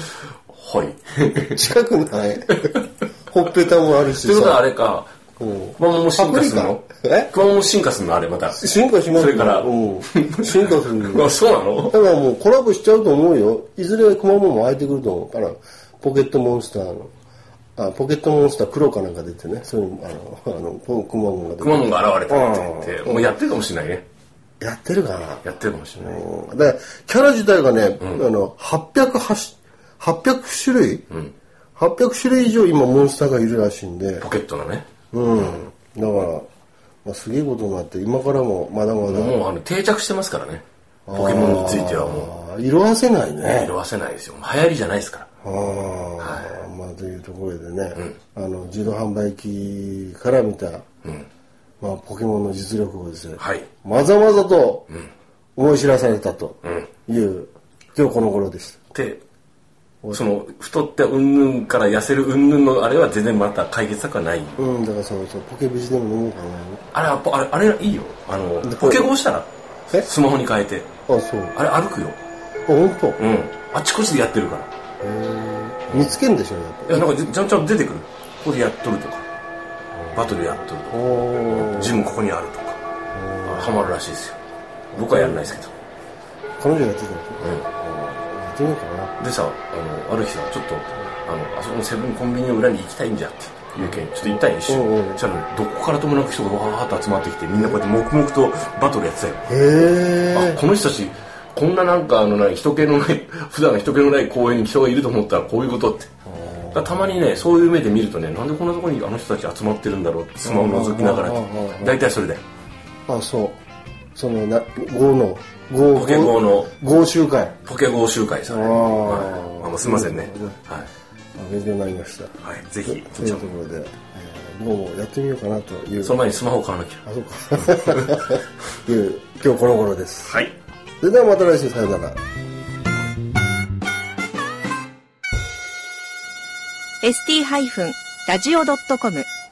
はい。近くないほっぺたもあるしということはあさ、れか、クんマモンも進化するのパプリカえクマモンも進化するのあれまた。進化しますよそれからうん、進化するよ。あそうなのだからもうコラボしちゃうと思うよ。いずれクマモンも湧いてくると思うから、ポケットモンスターの、あポケットモンスター黒かなんか出てね、そういう、あの、 あのポクマモンが出クてマモンが現れたって言って、もうやってるかもしれないね。やってるかなやってるかもしれない。うんで、キャラ自体がね、あの、800はし、800種類、800種類以上今モンスターがいるらしいんで、ポケットのね。うん。だから、まあ、すげえことになって、今からもまだまだ、もうあの定着してますからね。ポケモンについてはも、あー色褪せないうね。色褪せないですよ。流行りじゃないですから。ああ、まあというところでね、あの自動販売機から見た、まあ、ポケモンの実力をですね、はいまざまざと思い知らされたという、今日この頃でした。で、その太ってうんぬんから痩せるうんぬんのあれは全然また解決策はない。うん、だからそのそうポケビジでも飲もうかな。あれはポあれ、あれいいよ。あの、ポケゴーしたらえスマホに変えて。あ、そう。あ、あれ歩くよ。本当、うん。あっちこっちでやってるから。見つけんでしょ、やっいや、なんかじゃんちゃん出てくる。ここでやっとるとか、バトルやっとるとか、ぱ。おジムここにあるとか、ハマるらしいですよ。僕はやらないですけど。彼女がやってたのうんやってみようかな。でさ、あの、ある日さ、ちょっと、あの、あそこのセブンコンビニの裏に行きたいんじゃって言うけん、ちょっと行ったんよ一緒うんうに。んじゃあ、どこからともなく人がわーっと集まってきて、みんなこうやって黙々とバトルやってたよ。あ、へこの人たち、こんななんかあのない、人気のない、 普段人気のない公園に人がいると思ったらこういうことって。だからたまにね、そういう目で見るとね、なんでこんなとこにあの人たち集まってるんだろうって、スマホを覗きながらうんうんうんうんう、ん大体それだよ。え。あ、そう。そのな、豪の、豪、ポケゴーの豪集会。ポケゴー集会さ、ね。あーはいあもうすいませんねなるほど。はあ勉強になりました。い。はい、ぜひ、というところで、えー、もうやってみようかなという。その前にスマホを買わなきゃ。あ、そうか。 いう、今日この頃です。はい。それではまた来週、さようなら。 ST-radio.com